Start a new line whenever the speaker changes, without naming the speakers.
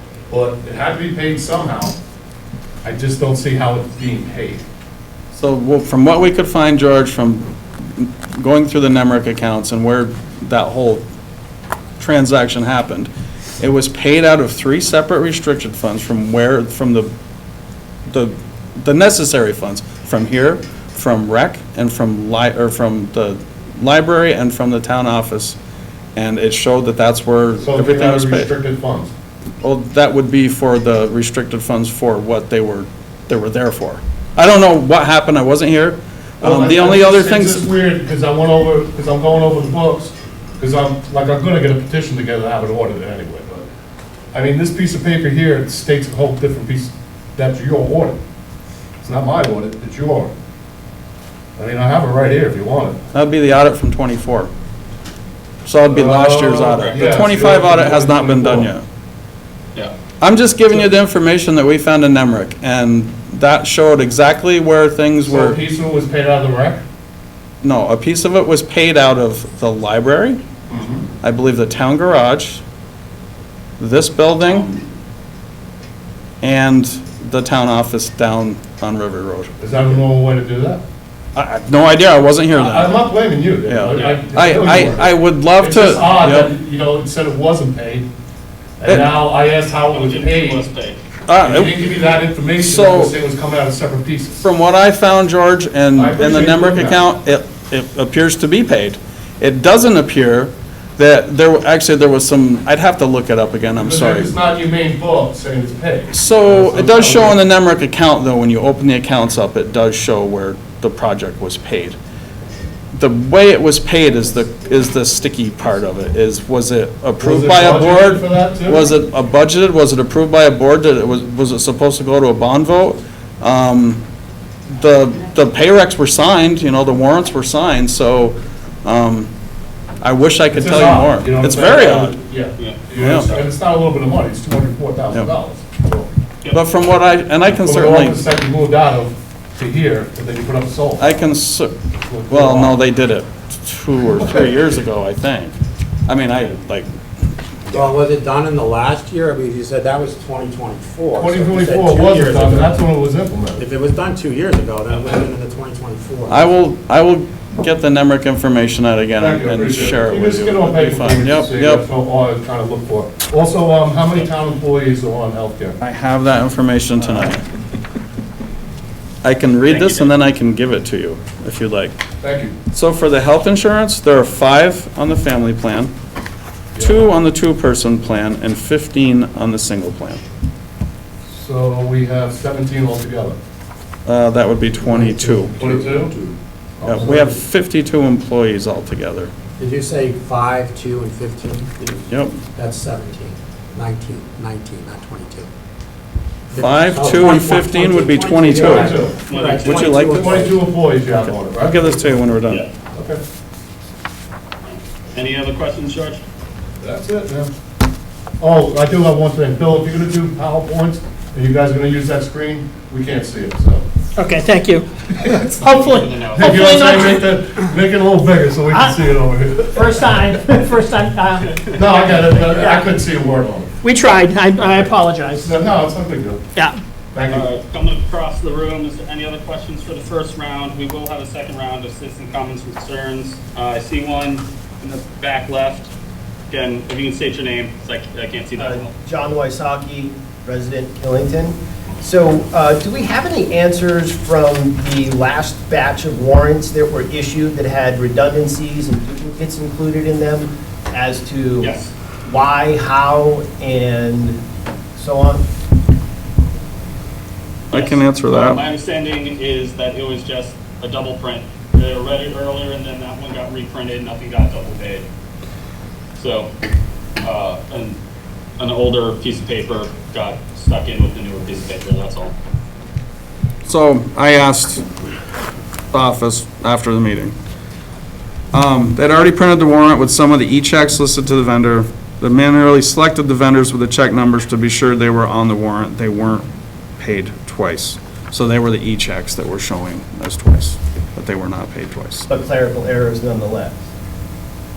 But it had to be paid somehow. I just don't see how it's being paid.
So well, from what we could find, George, from going through the Nemrick accounts and where that whole transaction happened, it was paid out of three separate restricted funds from where, from the, the, the necessary funds, from here, from rec, and from li, or from the library and from the town office. And it showed that that's where
So they
everything
had
was paid.
restricted funds.
Well, that would be for the restricted funds for what they were, they were there for. I don't know what happened, I wasn't here. Um, The
Well,
only
it's-
other
it's
things,
just weird, because I went over, because I'm going over the books, because I'm, like, I'm gonna get a petition together to have it ordered anyway, but, I mean, this piece of paper here it states a whole different piece, that's your audit. It's not my audit, it's your audit. I mean, I have it right here if you want it.
that'd be the audit from '24. So it'd be last year's
Oh,
audit.
yeah,
The
so
'25
you're
audit has not been done
24.
yet.
Yeah.
I'm just giving you the information that we found in Nemrick, and that showed exactly where things
So a
were.
piece of it was paid out of the rec?
No, a piece of it was paid out of the library, I believe the town garage, this building, and the town office down on River Road.
Is that a normal way to do that?
I, I, no idea, I wasn't here
I- I'm
then.
not blaming you. Dave.
Yeah.
it's
I,
really your
I, I
audit.
would love
It's
to.
just odd
Yep.
that, you know, it said it wasn't paid,
It-
and now I asked how it was paid.
Was paid.
Uh,
They didn't give you that information,
So-
they just said it was coming out of separate pieces.
From what I found, George, and,
I
and the
appreciate
Nemrick
that.
account, it, it appears to be paid. It doesn't appear that there, were- actually, there was some, I'd have to look it up again, I'm
But
sorry.
It's not your main book saying it's paid.
So it does show on
on
the Nemrick account, though, when you open the accounts up, it does show where the project was paid. The way it was paid is the, is the sticky part of it, is, was it approved
it
by a
budgeted
board?
for that, too?
Was it a budgeted, was it approved by a board, that it was, was it supposed to go to a bond vote? Um, The, the pay recs were signed, you know, the warrants were signed, so, um, I wish I could tell you more. It's very odd.
Yeah.
Yeah.
You understand? And it's not a little bit of money, it's two hundred and four thousand dollars.
But from what I, and I can certainly.
From the second you moved out of to here, and then you put up a solar.
I can, cer- well, no, they did it two or three years ago, I think. I mean, I, like,
Well, was it done in the last year? I mean, you said that was 2024. so if
Twenty
you said
twenty-four
two
wasn't
years
done, and
ago-
that's when it was implemented.
If it was done two years ago, then it would have been in the 2024.
I will, I will get the Nemrick information out again
Thank you, I
and
appreciate
share it
You
with
just
you.
get on
It'd be
paper,
fine.
please,
Yep,
so you
yep.
know all I'm trying to look for. Also, um, how many town employees are on healthcare?
I have that information tonight. I can read this and then I can give it to you, if you'd like.
Thank you.
So for the health insurance, there are five on the family plan, two on the two-person plan, and 15 on the single plan.
So we have seventeen altogether.
Uh, That would be 22.
Twenty-two?
Yeah, We have 52 employees altogether.
Did you say 5, 2, and 15?
Yep.
That's 17, 19, 19, not 22.
Five,
Oh,
two, and
21,
15 would be
22.
Right,
Would you like
22.
Twenty-two employees you have on it,
I'll
right?
give this to you when we're done.
Yeah.
Okay,
Any other questions, George?
that's it, man. Oh, I do have one thing. Bill, if you're gonna do PowerPoints, and you guys are gonna use that screen, we can't see it, so.
Okay, thank you. Hopefully,
You know
hopefully
what I'm saying? Make
not,
that, make it a little bigger so we can see it over here.
first time, first time, uh,
No, I got it, I couldn't see a word on it.
we tried, I, I apologize,
No, No, it's not big deal.
yeah.
Thank you.
Uh, Coming across the room, is there any other questions for the first round? We will have a second round of citizen comments and concerns. Uh, I see one in the back left. Again, if you can state your name, 'cause I c- I can't see that well.
Uh, John Wysocki, resident Killington. So uh, do we have any answers from the last batch of warrants that were issued that had redundancies and duplicates included in them as to
Yes.
why, how, and so on?
I can answer
My
that.
understanding is that it was just a double print. They read it earlier, and then that one got reprinted, nothing got double paid. So, uh, an, an older piece of paper got stuck in with the newer piece of paper, that's all.
So I asked the office after the meeting. Um, They'd already printed the warrant with some of the e-checks listed to the vendor. They manually selected the vendors with the check numbers to be sure they were on the warrant. They weren't paid twice. So they were the e-checks that were showing as twice, but they were not paid twice.
But clerical errors nonetheless.